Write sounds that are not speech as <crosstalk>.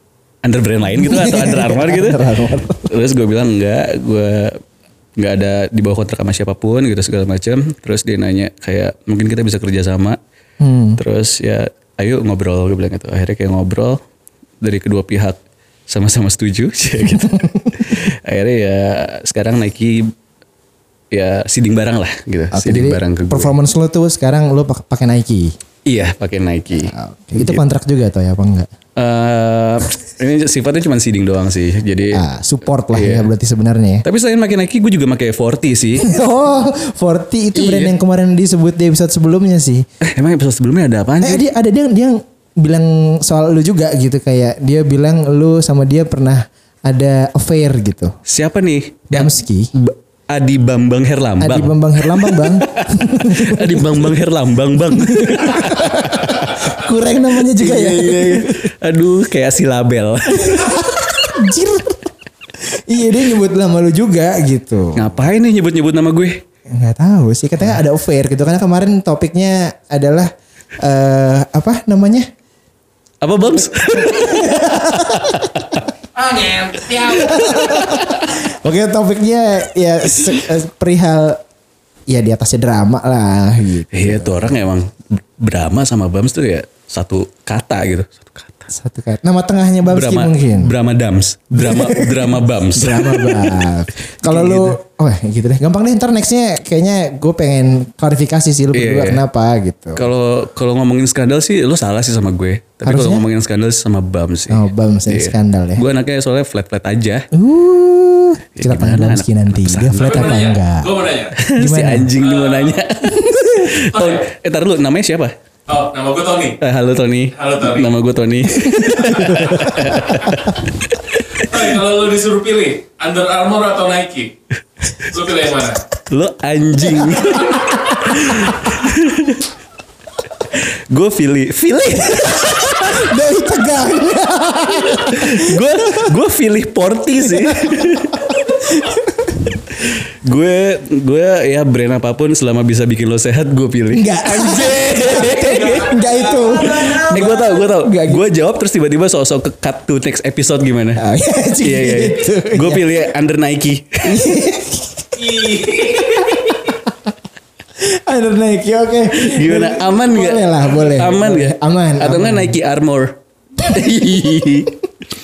under brand lain gitu atau <laughs> under armor gitu Under Armour. terus gue bilang enggak gue nggak ada di bawah kontrak sama siapapun gitu segala macam terus dia nanya kayak mungkin kita bisa kerja sama Hmm. terus ya ayo ngobrol gue bilang gitu akhirnya kayak ngobrol dari kedua pihak sama-sama setuju <laughs> ya <laughs> gitu akhirnya ya sekarang Nike ya seeding barang lah gitu Oke, jadi seeding barang ke gue performance lo tuh sekarang lo pak- pakai Nike. iya pakai Nike Itu Iya. kontrak juga atau ya apa enggak? Eh, ini sifatnya cuma seeding doang sih jadi Ah, support lah ya Iya. berarti sebenarnya ya. <laughs> Tapi selain pakai Nike, gue juga pakai 40 sih. Oh, 40 itu brand Iya. yang kemarin disebut di episode sebelumnya sih. Eh, emang episode sebelumnya ada apaan Eh sih? dia ada dia dia bilang soal lu juga gitu kayak dia bilang lu sama dia pernah ada affair gitu. Siapa nih? Ya. Damski. B- Adi Bambang Adi Herlambang. Bambang Herlambang <laughs> bang. <laughs> Adi Bambang Herlambang, <laughs> Bang. Kurang namanya juga ya. Aduh, kayak si label. Anjir. iya dia nyebut nama lu juga gitu. Ngapain nih nyebut-nyebut nama gue? Nggak tahu sih katanya ada affair gitu karena kemarin topiknya adalah eh apa namanya? Apa Bams? <laughs> Ah ngentiau. Oke topiknya ya se- eh, perihal ya di atasnya drama lah gitu. Iya, tuh orang emang Brahma sama Bams tuh ya satu kata gitu. Satu kata. Satu kata. Nama tengahnya Babski Brahma, mungkin. Brahma Dams. <laughs> Drama, drama Bams. <laughs> Drama bab. Kalau lu, oh gitu deh. Gampang deh ntar nextnya kayaknya gue pengen klarifikasi sih lu Iya, berdua iya. kenapa gitu. Kalau kalau ngomongin skandal sih lo salah sih sama gue. Tapi Harusnya? kalau ngomongin skandal sih sama Bam sih. Oh, Bams yang skandal ya. Gue anaknya soalnya flat-flat aja. <laughs> Uh, kita gimana, tanya anak- Bamski nanti. anak Dia flat apa enggak? Gue Iya. mau nanya. Ah. <laughs> si anjing nih mau nanya. Tahun eh tar dulu namanya siapa? Oh, nama gue Tony. Eh, halo Tony. Halo, Tony. Nama gue Tony. <laughs> Tony, kalau lu disuruh pilih Under Armour atau Nike, lu pilih yang mana? Lo <laughs> anjing. gue pilih, pilih. Dari tegang. Gue gue pilih Porti sih. gue gue ya brand apapun selama bisa bikin lo sehat gue pilih. Enggak. Enggak itu. Eh gue tau, gue tau. Nggak gitu. Gue jawab terus tiba-tiba sosok ke cut to next episode gimana? Ah, iya, <laughs> iya iya. gitu. Gue pilih under Nike. <laughs> Ih, Under Nike, ya, oke. Gimana? Aman nggak? Boleh lah, boleh. Aman Boleh. nggak? Aman. Atau nggak aman. <laughs> Nike Armor?